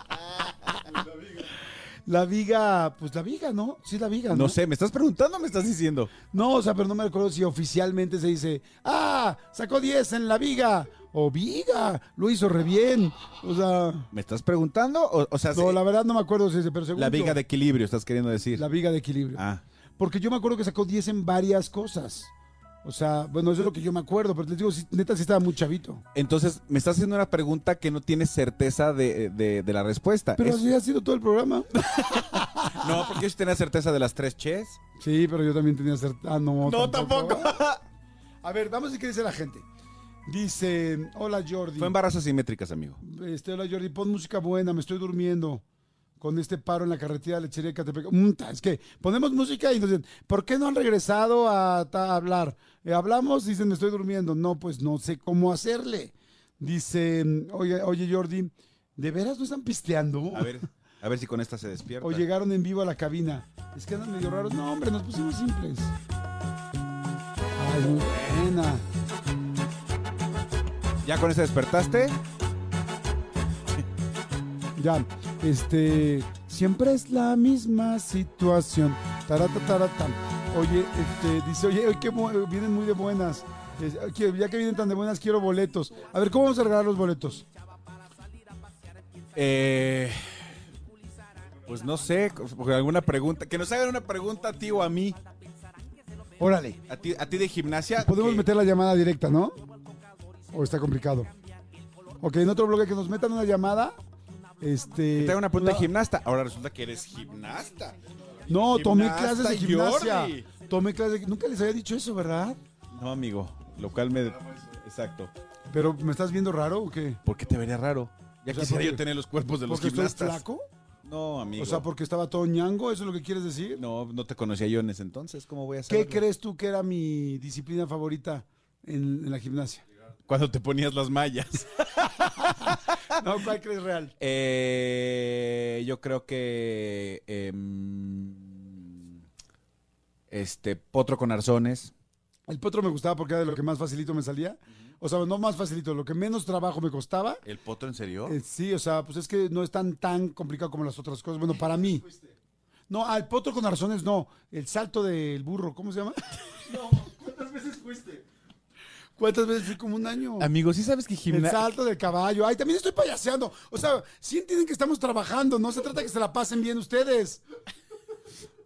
La viga, pues la viga, ¿no? Sí, la viga, ¿no? No sé, ¿me estás preguntando o me estás diciendo? No, o sea, pero no me acuerdo si oficialmente se dice, ah, sacó 10 en la viga, o viga, lo hizo re bien. O sea, ¿Me estás preguntando? O, o sea, no, Ah, sí, la la, verdad no me acuerdo si se, pero según yo- viga de equilibrio, estás queriendo decir. La viga de equilibrio. Ah, Porque yo me acuerdo que sacó 10 en varias cosas. O sea, bueno, eso es lo que yo me acuerdo, pero les digo, sí, neta, sí estaba muy chavito. entonces me estás haciendo una pregunta que no tienes certeza de, de- de la respuesta. Pero Es- así ha sido todo el programa. No, porque yo sí tenía certeza de las tres ches. Sí, pero yo también tenía certeza. Ah, no, A ver, vamos a ver qué dice la gente. Dice, hola Jordi. Fue en barras asimétricas, amigo. Este, hola Jordi, pon música buena, me estoy durmiendo con este paro en la carretera de lechería de Catepec. Mm, ta, es que ponemos música y nos dicen, ¿por qué no han regresado a, ta- a hablar? Eh, hablamos, dicen, me estoy durmiendo. No, pues no sé cómo hacerle. Dice, mm, oye, oye Jordi, ¿de veras no están pisteando? A ver, a ver si con esta se despierta. O llegaron en vivo a la cabina. Es que andan medio raros. No, hombre, nos pusimos simples. Ay, muy buena. ¿Ya con esta despertaste? Ya, este, siempre es la misma situación. Tarata, tarata. Oye, este, dice, oye, hoy que bu- vienen muy de buenas. Es- que- Ya que vienen tan de buenas, quiero boletos. A ver, ¿cómo vamos a regalar los boletos? Eh, pues no sé, porque alguna pregunta. Que nos hagan una pregunta a ti o a mí. Órale. A ti, a ti de gimnasia. Podemos que- meter la llamada directa, ¿no? O está complicado. Ok, en otro bloque que nos metan una llamada. Este. Te hago una pregunta de una- gimnasta. Ahora resulta que eres gimnasta. No, tomé Gimnasta, clases de gimnasia. Jordi. Tomé clases de. Nunca les había dicho eso, ¿verdad? No, amigo. Lo cual me. Exacto. Pero, ¿me estás viendo raro o qué? ¿Por qué te vería raro? Ya O sea, quisiera porque- yo tener los cuerpos de los ¿Porque estoy gimnastas. flaco? No, amigo. O sea, porque estaba todo ñango, ¿eso es lo que quieres decir? No, no te conocía yo en ese entonces. ¿Cómo voy a ¿Qué saber? crees tú que era mi disciplina favorita en, en la gimnasia? Cuando te ponías las mallas. No, ¿cuál crees real? Eh, yo creo que. em, este, potro con arzones. El potro me gustaba porque era de lo que más facilito me salía. O sea, no más facilito, lo que menos trabajo me costaba. ¿El potro en serio? Eh, sí, o sea, pues es que no es tan, tan complicado como las otras cosas. Bueno, para mí. No, al potro con arzones no. El salto del burro, ¿cómo se llama? No, ¿cuántas veces fuiste? ¿Cuántas veces fui? Como un año. Amigo, ¿sí sabes que El gimnasia. salto del caballo. Ay, también estoy payaseando. O sea, sí entienden que estamos trabajando. No se trata que se la pasen bien ustedes.